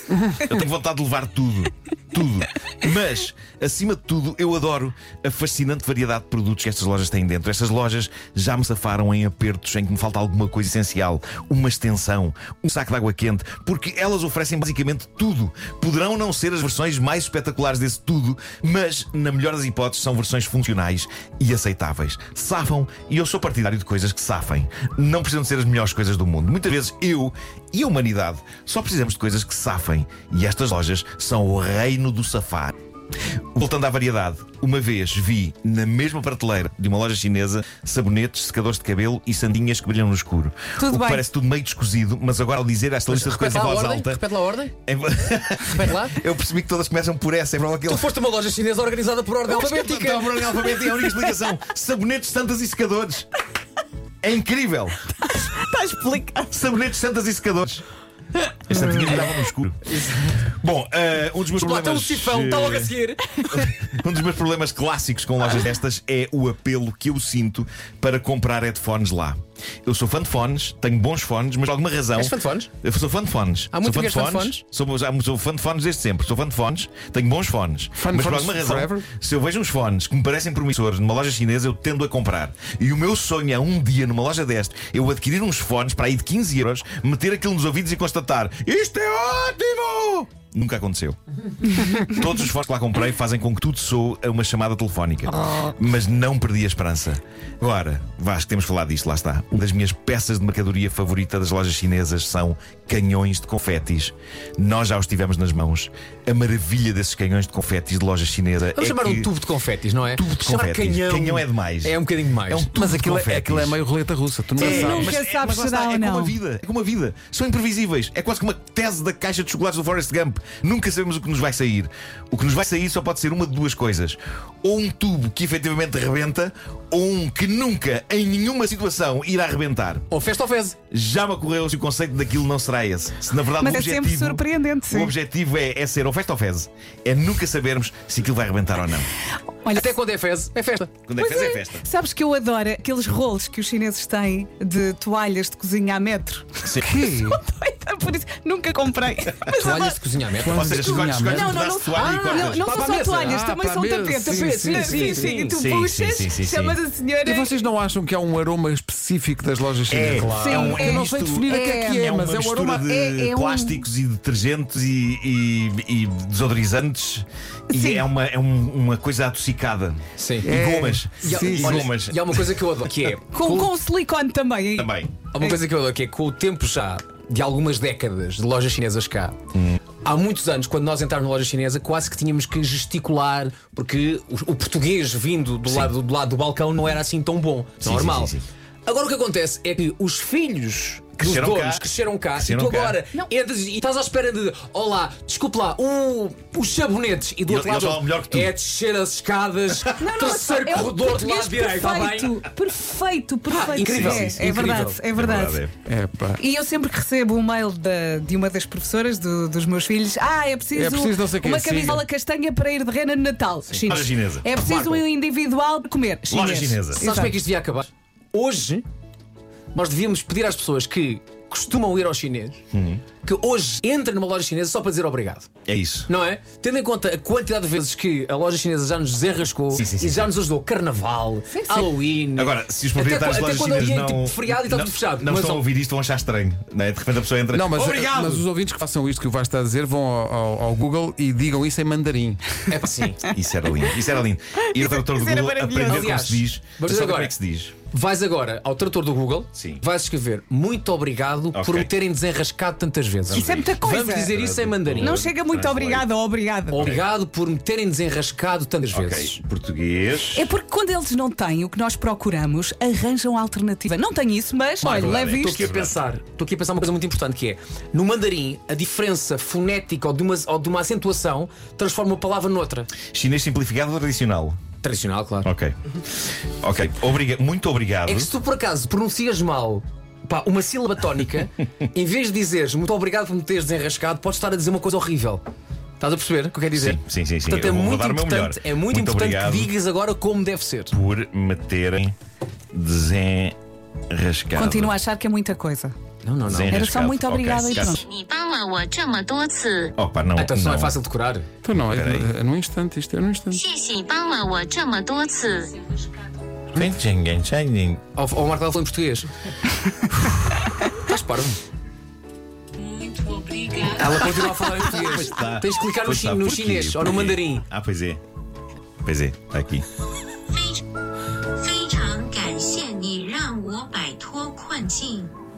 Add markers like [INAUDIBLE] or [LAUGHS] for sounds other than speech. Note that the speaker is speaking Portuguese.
Eu tenho vontade de levar tudo. tudo. Mas, acima de tudo, eu adoro a fascinante variedade de produtos que estas lojas têm dentro. Estas lojas já me safaram em apertos em que me falta alguma coisa essencial, uma extensão, um saco de água quente, porque elas oferecem basicamente tudo. Poderão não ser as versões mais espetaculares desse tudo, mas, na melhor das hipóteses, são versões funcionais e aceitáveis. Safam e eu sou partidário de coisas que safem. Não precisam de ser as melhores coisas do mundo. Muitas vezes eu e a humanidade só precisamos de coisas que safem e estas lojas são o reino do safar. Voltando à variedade, uma vez vi na mesma prateleira de uma loja chinesa sabonetes, secadores de cabelo e sandinhas que brilham no escuro. Tudo o que bem. parece tudo meio descozido, mas agora ao dizer esta lista de Repete lá coisas em a voz ordem, alta. repete lá a ordem. Repete lá. [LAUGHS] Eu percebi que todas começam por essa, é provável que Tu ele foste a uma loja chinesa organizada por ordem alfabética. Está por ordem alfabética, é a única explicação. Sabonetes, santas e secadores. É incrível. Está a explicar. Sabonetes, santas e secadores. As santinhas brilhavam no escuro. Bom, eh, um dos meus Lá está o problemas. sifão, está tá eh, logo a seguir. um dos meus problemas clássicos com lojas destas é o apelo que eu sinto para comprar headphones lá. Eu sou fã de fones, tenho bons fones, mas por alguma razão. És fã de fones? Eu sou fã de fones. Há muito sou que és fã de fã de fones. fones? Sou, já, sou fã de fones desde sempre. Sou fã de fones, tenho bons fones. Fã de mas por fones alguma razão, forever? se eu vejo uns fones que me parecem promissores numa loja chinesa, eu tendo a comprar. E o meu sonho é um dia, numa loja deste, eu adquirir uns fones para aí de 15 euros, meter aquilo nos ouvidos e constatar: Isto é ótimo! Nunca aconteceu. Todos os fones que lá comprei fazem com que tudo soe a uma chamada telefónica. Oh. Mas não perdi a esperança. Agora, Vasco, temos falado disto, lá está. Uma das minhas peças de mercadoria favorita das lojas chinesas são canhões de confetis. Nós já os tivemos nas mãos. A maravilha desses canhões de confetis de loja chinesa Vamos é chamar que... um tubo de confetes, não é? Tubo de chamar confetis. canhão. Canhão é demais. É um bocadinho mais. É um tubo Mas de aquilo, é, confetis. aquilo é meio roleta russa, tu nunca É, sabes. Nunca mas, é, sabes mas lá se dá está, ou é como a não. vida, é como a vida. São imprevisíveis. É quase como uma tese da caixa de chocolates do Forrest Gump. Nunca sabemos o que nos vai sair. O que nos vai sair só pode ser uma de duas coisas: ou um tubo que efetivamente rebenta, ou um que nunca, em nenhuma situação, irá rebentar. Ou festa ou fez. Já me ocorreu se o conceito daquilo não será esse. Se na verdade Mas o é objetivo, sempre surpreendente, sim. O objetivo é, é ser ou festa ou fez. É nunca sabermos se aquilo vai rebentar ou não. Olha, Até quando é fez, é festa. Quando é Pois fez, é é. festa. Sabes que eu adoro aqueles rolos que os chineses têm de toalhas de cozinha a metro. [LAUGHS] Sim. Então, Por isso, nunca comprei. Toalhas Mas de adoro. cozinhar, mete. Ou seja, escolhes, escolhes Não, um não, pedaço não. de toalha e Ah, cortas. Não, não Para são a só mesa. toalhas, Ah, também para a são mesa. tapetes. Sim, sim, Sim, sim, sim, sim. E tu sim, puxas, sim, sim, sim. chamas a senhora. E vocês não acham que há um aroma específico das lojas chinesas? Sim, é um- é. Eu não sei definir o que é que é, É uma mas é o mistura aroma. de é- é um- plásticos e detergentes e, e- e desodorizantes Sim. e é uma, é um- uma coisa atossicada. Sim. E É. gomas. Sim, e sim. gomas. E um- há uma coisa que eu adoro, que é. Com, com silicone também. Também. Há uma coisa que eu adoro, que é com o tempo já de algumas décadas de lojas chinesas cá. Há muitos anos, quando nós entrávamos na loja chinesa, quase que tínhamos que gesticular, porque o, o português vindo do lado, do lado do balcão não era assim tão bom. Sim, normal. sim, sim, sim. Agora o que acontece é que os filhos Cresceram dos donos cá. cresceram cá e Cresceram tu cá. agora Não. entras e estás à espera de olá, desculpe lá, o, os sabonetes e do E outro eles lado falam melhor que tu. é descer as escadas, [LAUGHS] Não, não, terceiro é o corredor do lado português direito, está bem? perfeito, perfeito, perfeito. incrível. É, Sim, sim, é incrível. verdade, é É verdade. verdade, É, pá. E eu sempre que recebo um mail da- de uma das professoras do- dos meus filhos. Ah, é preciso, É preciso não sei quê, uma sim. camisola castanha para ir de rena no Natal. Chinês. Loja chinesa. É preciso um Marco. individual para comer. Loja Chinês. chinesa. Sabes como é que isto devia acabar? Hoje, nós devíamos pedir às pessoas que costumam ir ao chinês Uhum. que hoje entrem numa loja chinesa só para dizer obrigado, É isso. não é? Tendo em conta a quantidade de vezes que a loja chinesa já nos desenrascou Sim, sim, sim, e já sim. nos ajudou Carnaval, Halloween. Agora, se os Até proprietários de quando- lojas até quando chinesas alguém, não. tipo, feriado e está não- tudo fechado. Não Mas estão a ao- ouvir isto, vão achar estranho. não é? De repente a pessoa entra. Não, mas, Obrigado! mas os ouvintes que façam isto que o Vasco está a dizer vão ao, ao- ao Google e digam isso em mandarim. É para [LAUGHS] sim. Isso era lindo. Isso era lindo. E o tradutor isso do era Google maravilhoso. aprendeu como Aliás, se diz. vamos Sabe agora. como é que se diz? Vais agora ao trator do Google, Sim. vais escrever muito obrigado por Ok. me terem desenrascado tantas vezes. Isso é muita coisa. Vamos dizer isso em mandarim. Não chega muito Translate. obrigada ou obrigada. Obrigado por me terem desenrascado tantas vezes. é Ok. Português. É porque quando eles não têm o que nós procuramos, arranjam a alternativa. Não tem isso, mas olha, verdade, leve é. Estou aqui isto. a pensar, estou aqui a pensar uma coisa muito importante que é no mandarim a diferença fonética ou de uma, ou de uma acentuação transforma uma palavra noutra. Chinês simplificado ou tradicional? Tradicional, claro. Ok. Ok. Obriga- Muito obrigado. É que se tu por acaso pronuncias mal pá, uma sílaba [LAUGHS] tónica, em vez de dizeres muito obrigado por me teres desenrascado, podes estar a dizer uma coisa horrível. Estás a perceber o que eu quero dizer? Sim, sim, sim, sim. Portanto, é Eu vou muito, dar o meu importante, melhor. é muito, Muito importante obrigado. que digas agora como deve ser. por me terem desenrascado. Continuo a achar que é muita coisa. Não, não, não. Desenrascado. Era só muito Ok, obrigada e se calhar- 你帮了我这么多次， Opa, não. Então se não é não. fácil decorar. Então não, é, Peraí. é num instante, isto é num instante. 谢谢你帮了我这么多次。 Ou, ou o Marco ela falou em português. Estás parvo. Ela continua a falar em português. Tá. Tens de clicar no, Pois chi- tá, no porquê? chinês ou no Porquê? mandarim. Ah, pois é. Pois é, está aqui. 非非常感谢你让我摆脱困境。